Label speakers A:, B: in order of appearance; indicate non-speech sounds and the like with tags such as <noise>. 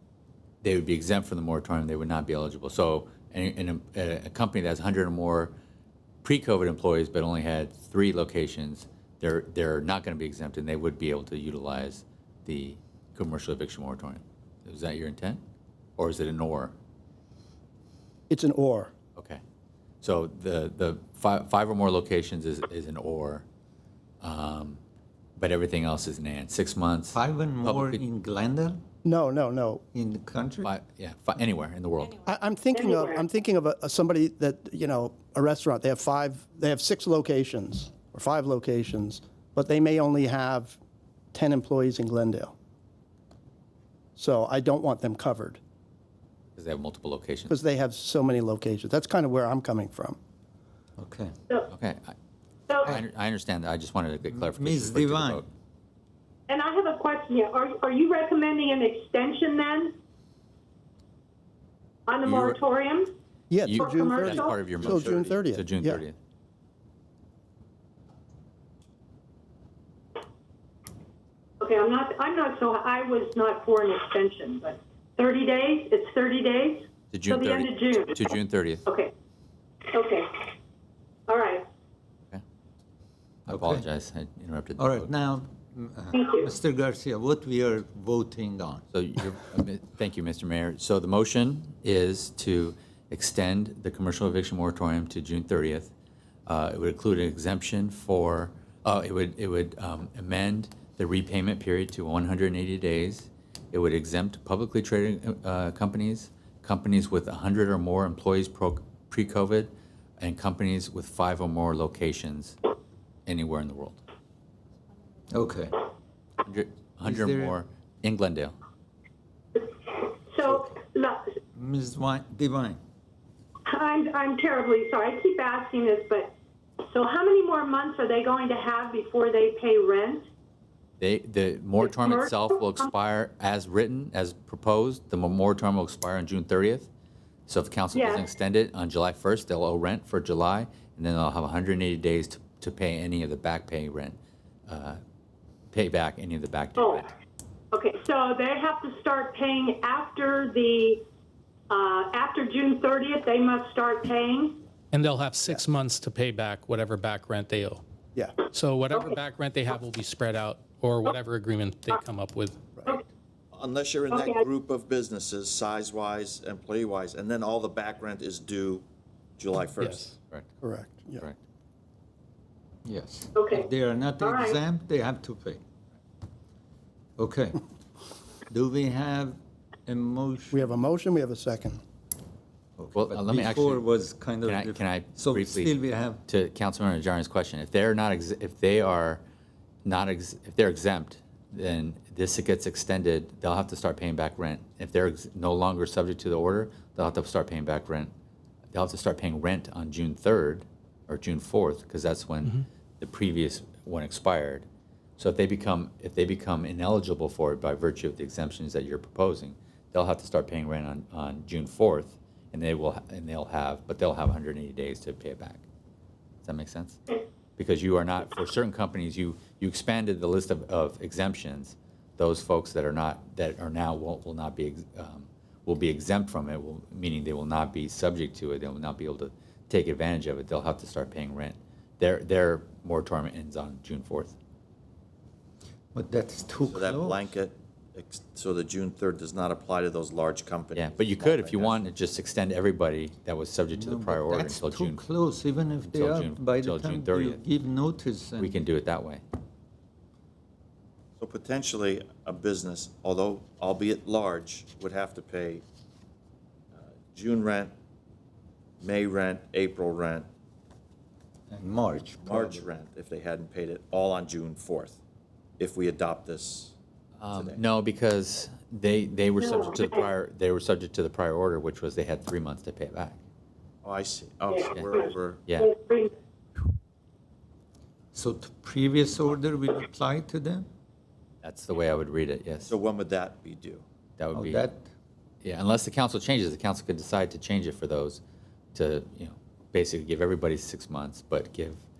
A: they would be exempt from the moratorium, they would not be eligible. So an- an- a a company that has 100 or more pre-COVID employees but only had three locations, they're, they're not going to be exempt, and they would be able to utilize the commercial eviction moratorium. Is that your intent? Or is it an or?
B: It's an or.
A: Okay. So the, the five, five or more locations is, is an or, um, but everything else is an and. Six months,
C: Five and more
A: Public-
C: in Glendale,
B: No, no, no.
C: in the country?
A: five, yeah, fi- anywhere in the world.
B: I, I'm thinking of, I'm thinking of a, somebody that, you know, a restaurant, they have five, they have six locations or five locations, but they may only have 10 employees in Glendale. So I don't want them covered
A: Because they have multiple locations.
B: because they have so many locations. That's kind of where I'm coming from.
C: Okay.
D: So,
A: Okay, I-
D: so,
A: I, under- I understand that, I just wanted to get clarification.
C: Ms.
A: before I took a
C: Devine.
A: vote.
D: and I have a question here. Are, are you recommending an extension then? On the
A: You-
D: moratorium?
B: Yeah,
A: You-
B: till June
D: commercial?
A: That's
B: 30th.
A: part of your
B: Till
A: motion.
B: June 30th.
A: Till June
B: yeah.
A: 30th.
D: Okay, I'm not, I'm not so, I was not for an extension, but 30 days, it's 30 days?
A: To June 30th.
D: Till the end of June?
A: To June 30th.
D: Okay, okay. All right,
A: Okay. I apologize, I interrupted. the
C: All right,
A: vote.
C: now, m- uh,
D: thank you.
C: Mr. Garcia, what we are voting on?
A: So you're, uh, mi- thank you, Mr. Mayor. So the motion is to extend the commercial eviction moratorium to June 30th. Uh, It would include an exemption for, uh, it would, it would um, amend the repayment period to 180 days. It would exempt publicly traded uh, companies, companies with 100 or more employees pro- pre-COVID, and companies with five or more locations anywhere in the world.
C: Okay,
A: 100 100 or
C: there-
A: more in Glendale. Uh-huh.
D: So, lo-
C: Ms. Wi- Devine,
D: I'm, I'm terribly sorry, I keep asking this, but, so how many more months are they going to have before they pay rent?
A: They, the moratorium
D: Mark?
A: itself will expire as written, as proposed. The mo- moratorium will expire on June 30th. So if council doesn't
D: Yes.
A: extend it on July 1st, they'll owe rent for July, and then they'll have 180 days to, to pay any of the back pay rent, uh, pay back any of the back due
D: Oh,
A: rent.
D: okay, so they have to start paying after the, uh, after June 30th, they must start paying?
E: And they'll have six months to pay back whatever back rent they owe.
B: Yeah.
E: So whatever back rent they have will be spread out or whatever agreement they come up with.
F: Unless you're in that
D: Okay.
F: group of businesses, size-wise, employee-wise, and then all the back rent is due July 1st.
E: Yes.
A: Correct,
B: Correct. Yeah.
A: correct.
C: yes.
D: Okay.
C: If they are not
D: All right.
C: exempt, they have to pay.
A: <laughs>
C: Okay. Do we have a motion?
B: We have a motion, we have a second.
C: Okay,
A: Well,
C: but
A: uh, let me
C: Before
A: actually-
C: was kind of.
A: Can I,
C: diff-
A: can I
C: So
A: briefly?
C: still we have,
A: To Councilmember Najarian's question, if they're not, ex- if they are not, ex- if they're exempt, then this gets extended, they'll have to start paying back rent. If they're ex- no longer subject to the order, they'll have to start paying back rent. They'll have to start paying rent on June 3rd or June 4th, because that's when the previous one expired. So if they become, if they become ineligible for it by virtue of the exemptions that you're proposing, they'll have to start paying rent on, on June 4th, and they will, and they'll have, but they'll have 180 days to pay it back. Does that make sense? Because you are not, for certain companies, you, you expanded the list of, of exemptions. Those folks that are not, that are now, will, will not be, ex- um, will be exempt from it, will, meaning they will not be subject to it, they will not be able to take advantage of it, they'll have to start paying rent. Their, their moratorium ends on June fourth.
C: but that's too
F: So that
C: close.
F: blanket, ex- so the June 3rd does not apply to those large companies.
A: Yeah, but you could, if you want, to just extend everybody that was subject to the
C: But
A: prior order
C: That's
A: until
C: too
A: June.
C: close, even if they
A: until
C: are,
A: June-
C: by
A: till
C: the
A: June
C: time you
A: 30th.
C: give notice.
A: We
C: and-
A: can do it that way.
F: So potentially, a business, although albeit large, would have to pay uh, June rent, May rent, April rent,
C: and March.
F: March rent, if they hadn't paid it, all on June 4th, if we adopt this
A: Um,
F: today.
A: No, because they, they were subject to the
D: No.
A: prior, they were subject to the prior order, which was they had three months to pay it back.
F: Oh, I see. Oh, so
D: Yeah.
F: we're over.
A: Yeah,
C: So the previous order will apply to them?
A: that's the way I would read it, yes.
F: So when would that be due?
A: That would
C: Oh,
A: be,
C: That,
A: yeah, unless the council changes, the council could decide to change it for those to, you know, basically give everybody six months, but give,